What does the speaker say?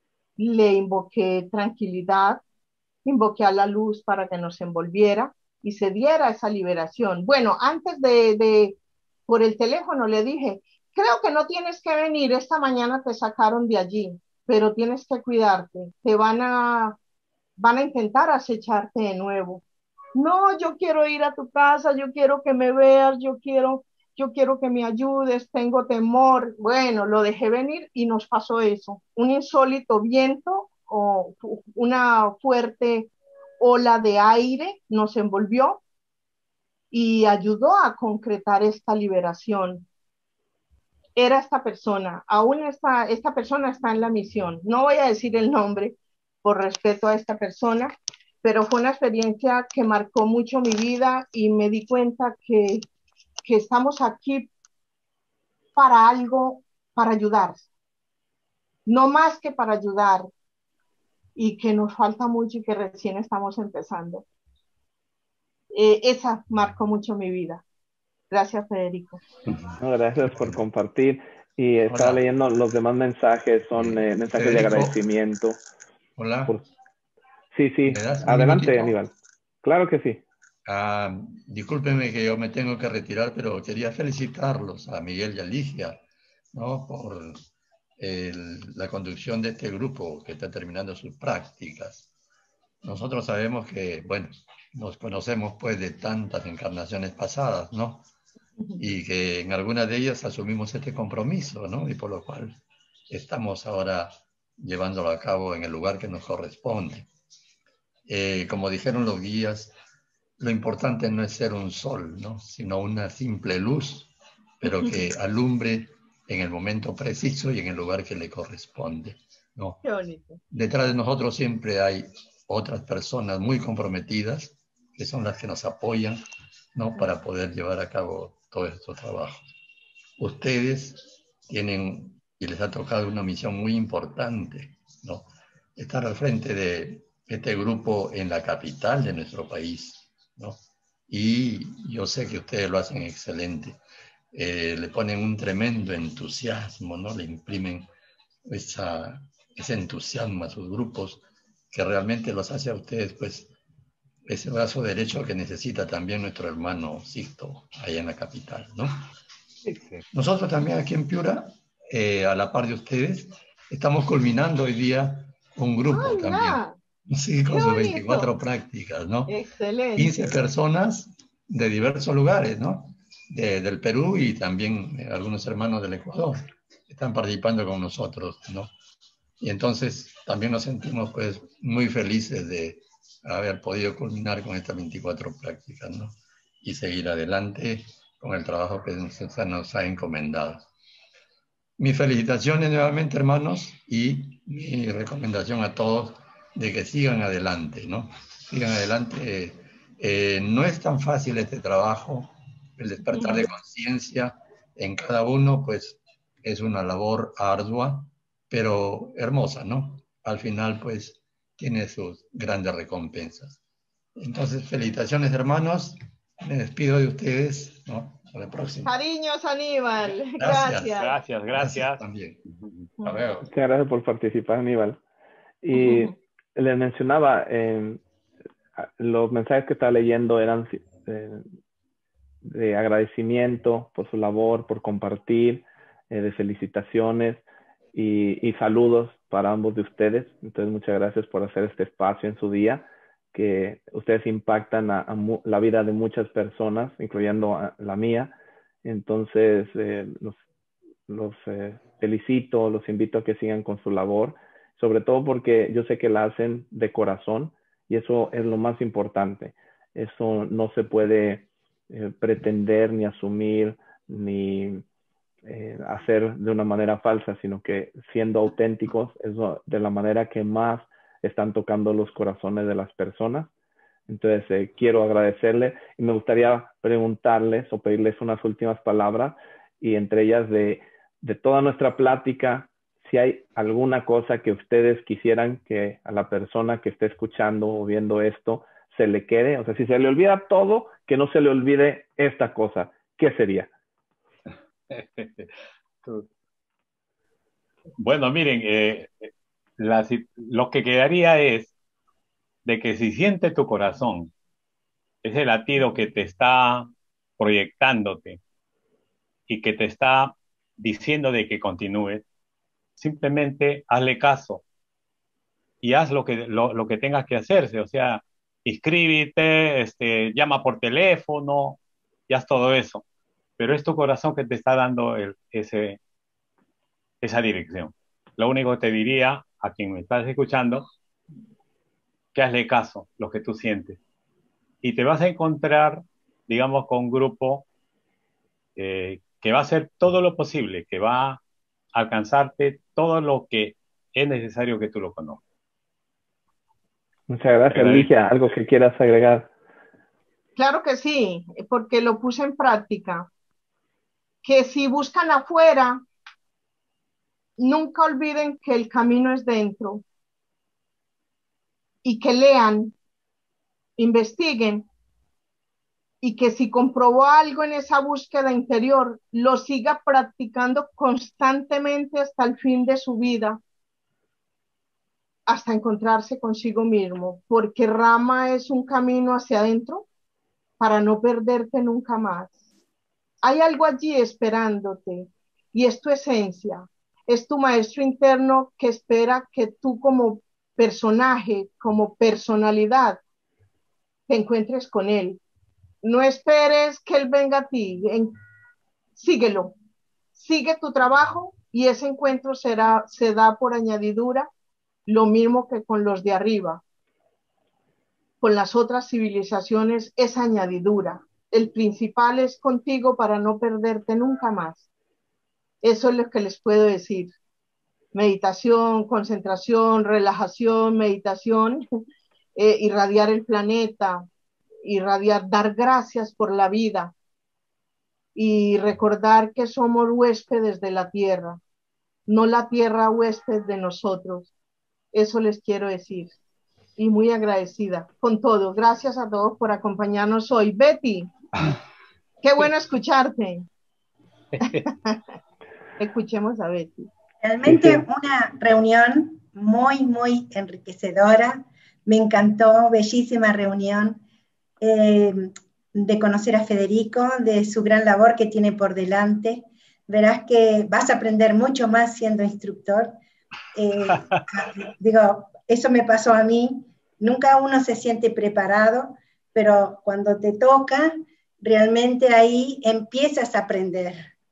le invoqué tranquilidad, invoqué a la luz para que nos envolviera y se diera esa liberación. Bueno, antes de, de, por el teléfono le dije, creo que no tienes que venir, esta mañana te sacaron de allí, pero tienes que cuidarte, te van a, van a intentar acecharte de nuevo. No, yo quiero ir a tu casa, yo quiero que me veas, yo quiero, yo quiero que me ayudes, tengo temor. Bueno, lo dejé venir y nos pasó eso, un insólito viento o una fuerte ola de aire nos envolvió y ayudó a concretar esta liberación. Era esta persona, aún esta, esta persona está en la misión. No voy a decir el nombre por respeto a esta persona, pero fue una experiencia que marcó mucho mi vida y me di cuenta que, que estamos aquí para algo, para ayudar, no más que para ayudar, y que nos falta mucho y que recién estamos empezando. Eh, esa marcó mucho mi vida. Gracias, Federico. gracias por compartir. Y estaba leyendo los demás mensajes, son eh, mensajes de agradecimiento. Hola. Sí, sí. Adelante, Aníbal. Claro que sí. Ah, discúlpeme que yo me tengo que retirar, pero quería felicitarlos a Miguel y a Ligia, ¿no? Por la conducción de este grupo que está terminando sus prácticas. Nosotros sabemos que, bueno, nos conocemos pues de tantas encarnaciones pasadas, ¿no? Y que en algunas de ellas asumimos este compromiso, ¿no? Y por lo cual estamos ahora llevándolo a cabo en el lugar que nos corresponde. Eh, como dijeron los guías, lo importante no es ser un sol, ¿no? Sino una simple luz, pero que alumbre en el momento preciso y en el lugar que le corresponde. ¿no? Detrás de nosotros siempre hay otras personas muy comprometidas que son las que nos apoyan ¿no? para poder llevar a cabo todos estos trabajos. Ustedes tienen y les ha tocado una misión muy importante, ¿no? estar al frente de este grupo en la capital de nuestro país. ¿no? Y yo sé que ustedes lo hacen excelente. Eh, le ponen un tremendo entusiasmo, ¿no? Le imprimen esa, ese entusiasmo a sus grupos que realmente los hace a ustedes, pues, ese brazo derecho que necesita también nuestro hermano Sixto, allá en la capital, ¿no? Nosotros también aquí en Piura, eh, a la par de ustedes, estamos culminando hoy día un grupo también. Sí, con sus 24 prácticas, ¿no? Excelente. 15 personas de diversos lugares, ¿no? del Perú y también eh, algunos hermanos del Ecuador están participando con nosotros, ¿no? Y entonces también nos sentimos pues muy felices de haber podido culminar con estas 24 prácticas, ¿no? Y seguir adelante con el trabajo que se nos ha encomendado. Mis felicitaciones nuevamente, hermanos, y mi recomendación a todos de que sigan adelante, ¿no? Sigan adelante. Eh, no es tan fácil este trabajo, el despertar de conciencia en cada uno, pues es una labor ardua, pero hermosa, ¿no? Al final, pues tiene sus grandes recompensas. Entonces, felicitaciones, hermanos. Me despido de ustedes, ¿no? Hasta la próxima. Cariños, Aníbal. Gracias. Gracias, gracias. también. Muchas gracias por participar, Aníbal. Y les mencionaba, eh, los mensajes que estaba leyendo eran eh, de agradecimiento por su labor, por compartir, eh, de felicitaciones y, saludos para ambos de ustedes. Entonces, muchas gracias por hacer este espacio en su día, que ustedes impactan a, la vida de muchas personas, incluyendo la mía. Entonces, eh, los, los eh, felicito, los invito a que sigan con su labor, sobre todo porque yo sé que la hacen de corazón y eso es lo más importante. Eso no se puede eh, pretender ni asumir ni eh, hacer de una manera falsa, sino que siendo auténticos es de la manera que más están tocando los corazones de las personas. Entonces, eh, quiero agradecerle y me gustaría preguntarles o pedirles unas últimas palabras y entre ellas de, de toda nuestra plática, si hay alguna cosa que ustedes quisieran que a la persona que esté escuchando o viendo esto se le quede, o sea, si se le olvida todo, que no se le olvide esta cosa, ¿qué sería? Bueno, miren, eh, lo que quedaría es de que si siente tu corazón, ese latido que te está proyectándote y que te está diciendo de que continúes, simplemente hazle caso y haz lo que, lo, que tengas que hacerse, o sea, inscríbete, este, llama por teléfono y haz todo eso. Pero es tu corazón que te está dando ese, esa dirección. Lo único que te diría a quien me estás escuchando, que hazle caso, lo que tú sientes. Y te vas a encontrar, digamos, con un grupo eh, que va a hacer todo lo posible, que va a alcanzarte todo lo que es necesario que tú lo conozcas. Muchas gracias, Ligia. ¿Algo que quieras agregar? Claro que sí, porque lo puse en práctica. Que si buscan afuera, nunca olviden que el camino es dentro y que lean, investiguen y que si comprobó algo en esa búsqueda interior, lo siga practicando constantemente hasta el fin de su vida, hasta encontrarse consigo mismo, porque Rama es un camino hacia adentro para no perderte nunca más. Hay algo allí esperándote y es tu esencia, es tu maestro interno que espera que tú como personaje, como personalidad, te encuentres con él. No esperes que él venga a ti, síguelo, sigue tu trabajo y ese encuentro será, se da por añadidura, lo mismo que con los de arriba. Con las otras civilizaciones es añadidura. El principal es contigo para no perderte nunca más. Eso es lo que les puedo decir meditación, concentración, relajación, meditación, eh, irradiar el planeta, irradiar, dar gracias por la vida y recordar que somos huéspedes de la tierra, no la tierra huésped de nosotros. Eso les quiero decir. Y muy agradecida con todo. Gracias a todos por acompañarnos hoy. Betty, qué bueno escucharte. Escuchemos a Betty. Realmente una reunión muy, muy enriquecedora. Me encantó, bellísima reunión. Eh, de conocer a Federico, de su gran labor que tiene por delante. Verás que vas a aprender mucho más siendo instructor. Eh, digo, eso me pasó a mí. Nunca uno se siente preparado, pero cuando te toca, realmente ahí empiezas a aprender.